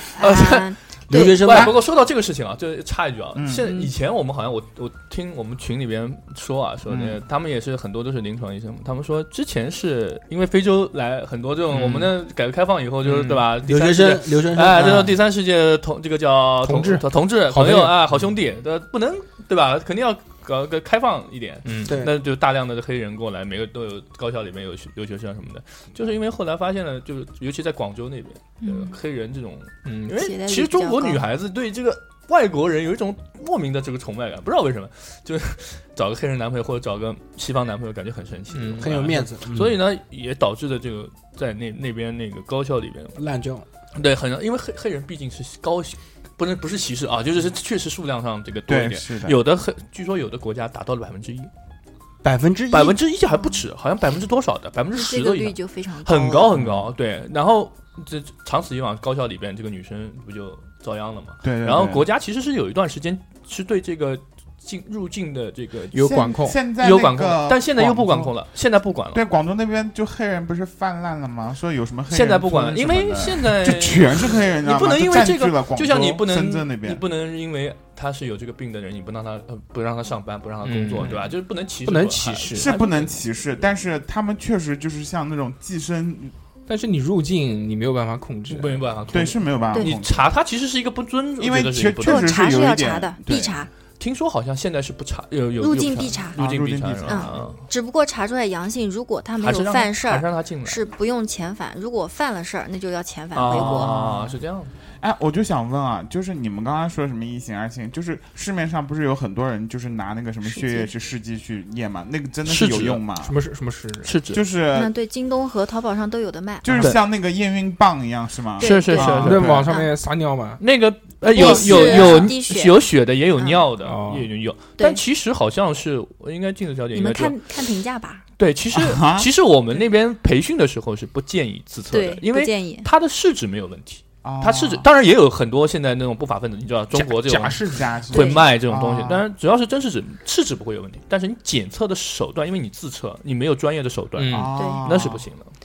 啊，留学生不吧不，过说到这个事情啊，就是插一句啊，嗯现在以前我们好像我我听我们群里边说啊，说那嗯个他们也是很多都是临床医生嘛，他们说之前是因为非洲来很多这种嗯我们的改革开放以后就是嗯对吧，第留学三世界生，留学生，哎，嗯这种第三世界同这个叫同志同志好朋朋友友啊，好兄弟，对吧，不能对吧？肯定要搞个开放一点，嗯，对那就大量的黑人过来，每个都有高校里面有学留学生什么的，就是因为后来发现了，就是尤其在广州那边，嗯呃黑人这种，嗯因起来为率其实中国比较高女孩子对这个外国人有一种莫名的这个崇拜感，不知道为什么，就是找个黑人男朋友或者找个西方男朋友，感觉很神奇，嗯很有面子，嗯所以呢，也导致了这个在那那边那个高校里边，烂交。对，很因为黑黑人毕竟是高，不能不是歧视啊，就是是确实数量上这个多一对，点。是的，有的很，据说有的国家达到了百分之一，百分之一，百分之一还不止，好像百分之多少的，百分之这十个都率有，就非常很高高了，嗯很高。对，然后这长此以往，高校里边这个女生不就遭殃了嘛？对，对然后对国家其实是有一段时间是对这个进入境的这个有管控，现现在有那管控个的，但现在又不管广控州。了，现在不管了，对，广州那边就黑人不是泛滥了吗？说有什么黑人现在不管了，村因什么为的现在就全是黑人，你不能因为这个个就像你不能深圳那你边，不能因为他是有这个病的人，你不让他呃不让他上班，不让他工作，嗯对吧？就是不能歧视，不能歧视是不能歧视，但是他们确实就是像那种寄生，但是你入境你没有办法控制，没有办法控制。对，是没有办法对你控制。查他其实是一个不尊，因为我觉得其是一个不确尊这种实是查有哦是一要点查的，对必查，听说好像现在是不查，有有入有境查必查入境啊必查入境必是吧？查啊只不过查出来阳性，如果他没还是有让犯事还是儿，让他进来是不用遣返；如果犯了事儿，那就要遣返回国。啊，是这样的。哎，我就想问啊，就是你们刚刚说什么一型二型，就是市面上不是有很多人就是拿那个什么血液去试剂去验嘛？那个真的是试纸有用吗？什么是什么是是指就那是对，京东和淘宝上都有的卖。就是对像那个验孕棒一样是吗？对是是是啊你是在网上面撒尿嘛？那个呃滴有血有有滴血有血的，也有嗯尿的哦，也有有。对但其实好像是我应该镜子小姐你应们该知道看看评价吧，对，其实啊其实我们那边培训的时候是不建议自测对的，，因不为建议。它的试纸没有问题，啊它试纸当然也有很多现在那种不法分子，你知道中国这种哦假哦释加是会对卖这种东西啊，当然主要是真试纸，试纸不会有问题，但是你检测的手段，因为你自测，你没有专业的手段，嗯啊那是不行的。